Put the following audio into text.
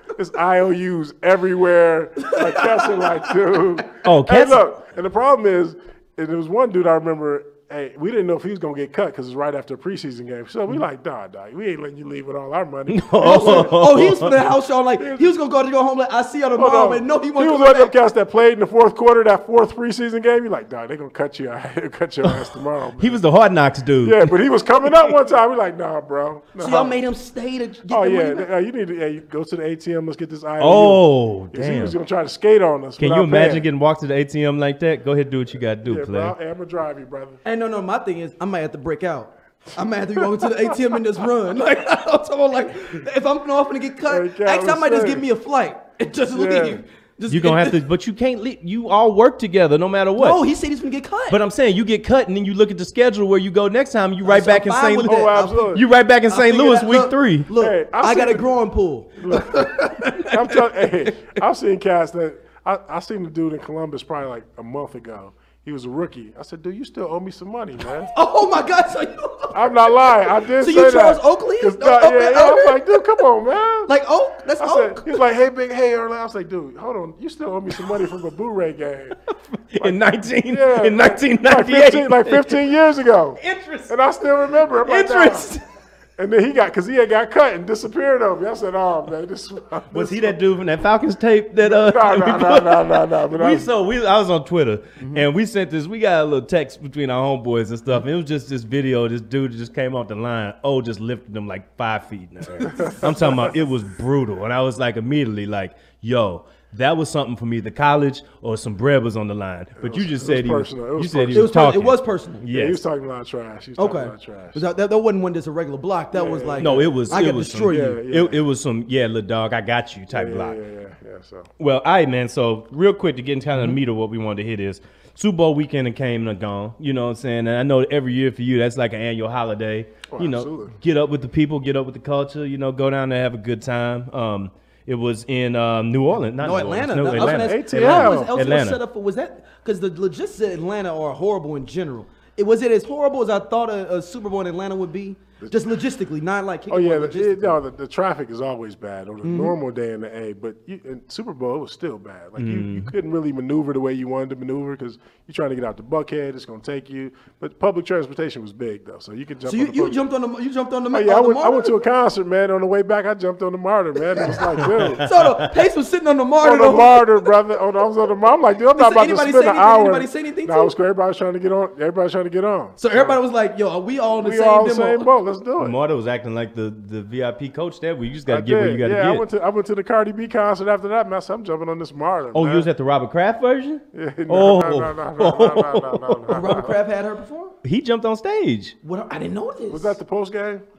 it's IOUs everywhere. Like Kessler, like dude. Oh, hey, Kessler- look, and the problem is, and there was one dude I remember. Hey, we didn't know if he was gonna get cut because it's right after a preseason game. So we like, nah, nah, we ain't letting you leave with all our money. Oh, he was for the house y'all. Like he was gonna go to go home. Like I see y'all Hold tomorrow, on. but no, he won't. was come one of them back. cats that played in the fourth quarter, that fourth preseason game. You're like, dog, they're going to cut you out. They'll cut your ass tomorrow. man." He was the hard knocks dude. yeah, but he was coming up one time. We're like, nah, bro. Nah. So y'all made him stay to get Oh, the yeah. money back? uh, you need to yeah, you go to the ATM. Let's get this IOU. Oh, Because He damn. was going to try to skate on us. Can without you imagine paying. getting walked to the ATM like that? Go ahead, do what you got to do, Yeah, player. bro. I'm going to drive you, brother. Hey, no, no. My thing is, I might have to break out. I might have to go to the ATM and just run. Like I'm talking about, like if I'm not gonna get cut, Break out, actually I I'm might just saying. give me a flight and just Yeah. leave. Just, You're gonna have to, but you can't leave. You all work together, no matter what. No, he said he's gonna get cut. but I'm saying you get cut, and then you look at the schedule where you go next time. You right So back I'm in fine St. with Louis. Oh, that. I'll absolutely. You right back in I'll St. figure Louis that- week look, three. Look, Hey, I've I got seen a it. growing pool. I'm telling. Hey, I've seen cats that I, I seen the dude in Columbus probably like a month ago. He was a rookie. I said, dude, you still owe me some money, man. Oh my God! So you, I'm not lying. I did So say you that. Charles Oakley? It's Oh, not- Oakley yeah, yeah. I was Oakley? like, dude, come on, man. like Oak? That's I Oak. said, he's like, hey, big, hey, Earl. I was like, dude, hold on. You still owe me some money from a Blu-ray game. in 19 Yeah. in Like 1998. 15, like 15 years ago. Interest. And I still remember. I'm like, nah. Interest. And then he got, because he had got cut and disappeared on me. I said, oh, man, this Was he that dude from that Falcons tape that uh? No, we no, put- no, no, no, no. But I we was- Mm-hmm. so we I was on Twitter and we sent this. We got a little text between our homeboys and stuff. And it was just this video. This dude just came off the line. Oh, just lifted him like five feet. In the air. I'm talking about it was brutal. And I was like immediately like, yo. That was something for me. The college or some bread was on the line, but you just said it was he was. personal. It was You said he it was was per- talking. it was personal. Yeah. yeah, he yes. was talking a lot of trash. He was talking Okay. a lot of trash. But That, that, that wasn't one just a regular block. That was like No, it was. I it can was destroy some, you. Yeah, yeah. It, it was some yeah, little dog, I got you type Yeah, block. yeah, yeah, yeah, so. Well, all right, man. So real quick to get into Mm-hmm. kind of the meat of what we wanted to hit is Super Bowl weekend and came and gone. You know what I'm saying? And I know every year for you that's like an annual holiday. Oh, you know, absolutely. get up with the people, get up with the culture. You know, go down there have a good time. Um, it was in um, New Orleans, not No, New Orleans, Atlanta. no, No, I was gonna Atlanta. ask, ATL. how was LCL Atlanta. set up for? Was that because the logistics of Atlanta are horrible in general? It was it as horrible as I thought a, a Super Bowl in Atlanta would be, just logistically, not like Oh yeah, the, logistically. it, no, the, the traffic is always bad on a Mm-hmm. normal day in the A, but you, in Super Bowl it was still bad. Like you, Mm. you couldn't really maneuver the way you wanted to maneuver because you're trying to get out the Buckhead. It's gonna take you, but public transportation was big though, so you could jump. So on you, the you public- jumped on the you jumped on the Oh, on yeah, I the went, I went martyr? to a concert, man. On the way back, I jumped on the Martyr, man. It was like, dude, So the Pace was sitting on the martyr. on the though. Martyr, brother. On, I was on the Martyr. I'm like, dude, I'm not Did about to anybody spend say an anything? hour. Anybody say anything to No, you? it was everybody's trying to get on. Everybody's trying to get on. So everybody was like, "Yo, are we all in the we same all demo?" same boat. Let's do it. Marta was acting like the, the VIP coach there. Where you just got I to get where you did. got to yeah, I get. went to I went to the Cardi B concert after that. Man, I said, I'm jumping on this martyr. oh, man. you was at the Robert Kraft version? Yeah, oh, no, no, no, no, no, no, no, no, no, no. Robert Kraft had her before. he jumped on stage. What? I didn't know this. Was that the post game?